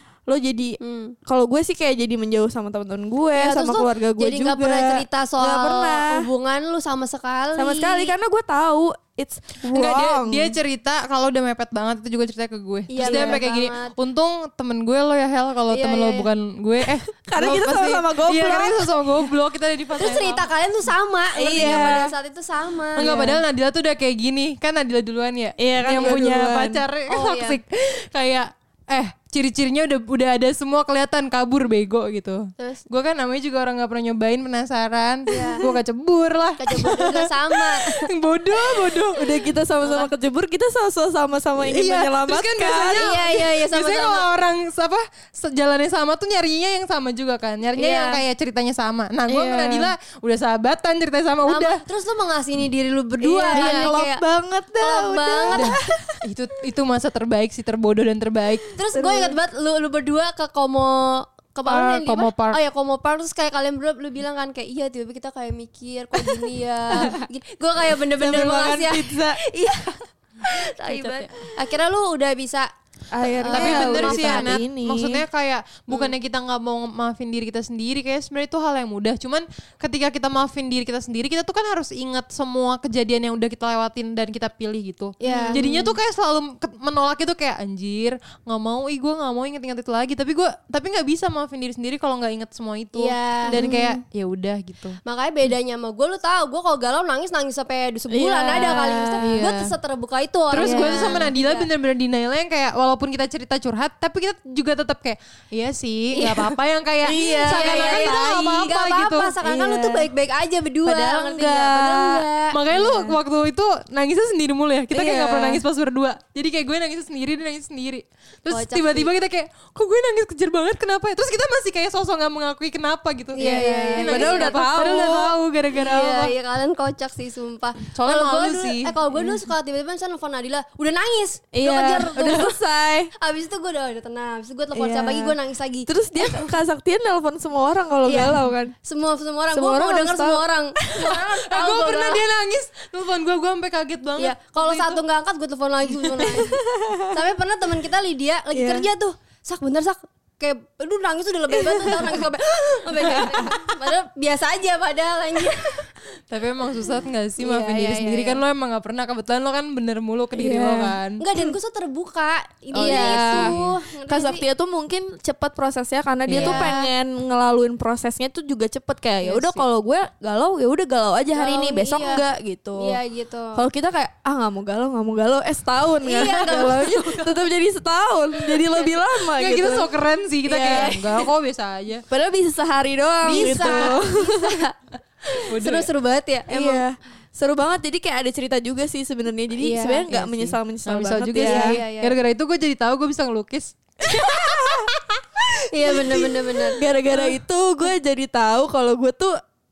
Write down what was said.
lo jadi Hmm. kalau gue sih kayak jadi menjauh sama teman-teman gue, Ya, terus sama tuh keluarga gue jadi juga. nggak pernah cerita Nggak soal pernah. hubungan lu sama sekali. sama sekali kan? karena gue tahu it's wrong. Enggak dia, dia cerita kalau udah mepet banget itu juga cerita ke gue. Terus dia Iya, mepet sampai kayak gini, banget. untung temen gue lo ya Hel kalau Iya, temen lo iya, iya. bukan gue eh Karena lo kita sama-sama goblok. Iya, karena kita sama goblok kita ada di fase Terus yang cerita sama. kalian tuh sama. ngerti Iya. nggak? Pada saat itu sama. Iya. Enggak padahal Nadila tuh udah kayak gini. Kan Nadila duluan ya. Iya, kan yang gue punya duluan. pacar Oh, iya. toxic. kayak eh ciri-cirinya udah udah ada semua kelihatan kabur bego gitu. Terus Iya. Gue kan namanya juga orang nggak pernah nyobain penasaran. Gue kecebur lah. kejebol juga sama. bodoh bodoh. Udah kita sama-sama kejebur, kita sama-sama sama-sama ingin terus menyelamatkan. kan biasanya Iya, iya, iya, sama-sama. Biasanya kalau orang apa se- jalannya sama tuh nyarinya yang sama juga kan. Nyarinya Iya. yang kayak ceritanya sama. Nah, gue Iya. sama Nadila udah sahabatan ceritanya sama Sama. udah. Terus lu mengasini diri lu berdua Iya, kan, klop kayak- banget dah. klop udah. banget. Dah, itu itu masa terbaik sih terbodoh dan terbaik. Terus gue inget banget lu, lu berdua ke Komo ke Park, Park, Komo Ah, Park. Oh ya Komo Park terus kayak kalian berdua lu bilang kan kayak iya tiba-tiba kita kayak mikir kok gini ya. gue kayak bener-bener Sambil makan makasih ya. pizza. Iya. Tai ya. banget. Akhirnya lu udah bisa Akhirnya Tapi ya, bener udah sih di ya, saat Nat. ini. Hmm. Maksudnya kayak bukannya kita nggak mau maafin diri kita sendiri kayak sebenarnya itu hal yang mudah. Cuman ketika kita maafin diri kita sendiri, kita tuh kan harus ingat semua kejadian yang udah kita lewatin dan kita pilih gitu. Iya. Jadinya Hmm. tuh kayak selalu ke- menolak itu kayak anjir, nggak mau ih gue nggak mau inget-inget itu lagi. Tapi gue tapi nggak bisa maafin diri sendiri kalau nggak inget semua itu. Iya. Dan kayak Hmm. ya udah gitu. Makanya bedanya sama gue lu tahu gue kalau galau nangis nangis sampai sebulan Iya. ada kali. Maksudnya Iya. gue terbuka itu ya. orangnya. Terus gue tuh Iya. sama Nadila bener-bener denial yang kayak walaupun kita cerita curhat, tapi kita juga tetap kayak iya sih, nggak apa-apa yang kayak Iya, seakan-akan iya, kita iya. nggak apa-apa gitu. apa-apa, seakan-akan lu tuh baik-baik aja berdua. Padahal ngerti nggak? Iya. Padahal enggak. enggak. Makanya lu waktu itu nangisnya sendiri mulu ya. Kita kayak Iya. gak pernah nangis pas berdua. Jadi kayak gue nangisnya sendiri, dia nangis sendiri. Terus Kocak tiba-tiba kita kayak, kok gue nangis kejer banget kenapa ya? Terus kita masih kayak sosok gak mengakui kenapa gitu. Iya, iya, Dia iya. nangis Padahal udah kenapa, tahu. Padahal udah tahu gara-gara Iya, apa. iya kalian kocak sih sumpah. Soalnya Kalau gua malu dulu- sih. Eh kalau gue dulu suka tiba-tiba misalnya nelfon Nadila, udah nangis. Hmm. Iya, Udah kejar tuh. udah selesai. Abis itu gue udah, udah tenang. Abis itu gue telepon Iya. siapa lagi gue nangis lagi. Terus dia Kak Saktian nelpon semua orang kalau Iya. galau kan. semua semua orang Semua gue orang mau harus denger tahu. semua orang. Semua orang harus Eh, tahu gue gua pernah galau. dia nangis. Telepon gue, gue sampai kaget banget. Iya, kalau Waktu satu itu. nggak angkat gue telepon lagi, gua telepon lagi. Sampai pernah teman kita Lydia lagi Iya. kerja tuh. Sak bentar sak. Kayak aduh nangis udah lebih banget tuh nangis sampai sampai kayak- gitu. Padahal biasa aja padahal anjir. Tapi emang susah gak sih Iya, maafin iya, diri iya, sendiri iya. kan lo emang gak pernah. Kebetulan lo kan bener mulu ke diri Iya. lo kan. Enggak dan gue so terbuka. Ini Oh, iya. itu. Ngerti Kak sih? Saktia tuh mungkin cepet prosesnya karena dia tuh Iya. pengen ngelaluin prosesnya tuh juga cepet kayak ya Iya udah sih. kalau gue galau ya udah galau aja hari Galau ini nih, besok iya. enggak gitu. Iya gitu. Kalau kita kayak ah nggak mau galau nggak mau galau eh setahun kan Iya, nggak mau. galaunya tetap jadi setahun jadi lebih lama Enggak, gitu. kita so keren sih. Kita Iya. kayak, enggak kok biasa aja. Padahal bisa sehari doang bisa, gitu. bisa. Bodoh ya? Seru-seru banget ya. Emang Iya. Seru banget jadi kayak ada cerita juga sih sebenarnya. Jadi Iya, sebenarnya Iya nggak sih. menyesal-menyesal Nggak menyesal banget juga ya. sih. Iya, iya. Gara-gara itu gue jadi tahu gue bisa ngelukis. iya bener bener bener. Gara-gara itu gue jadi tahu kalau gue tuh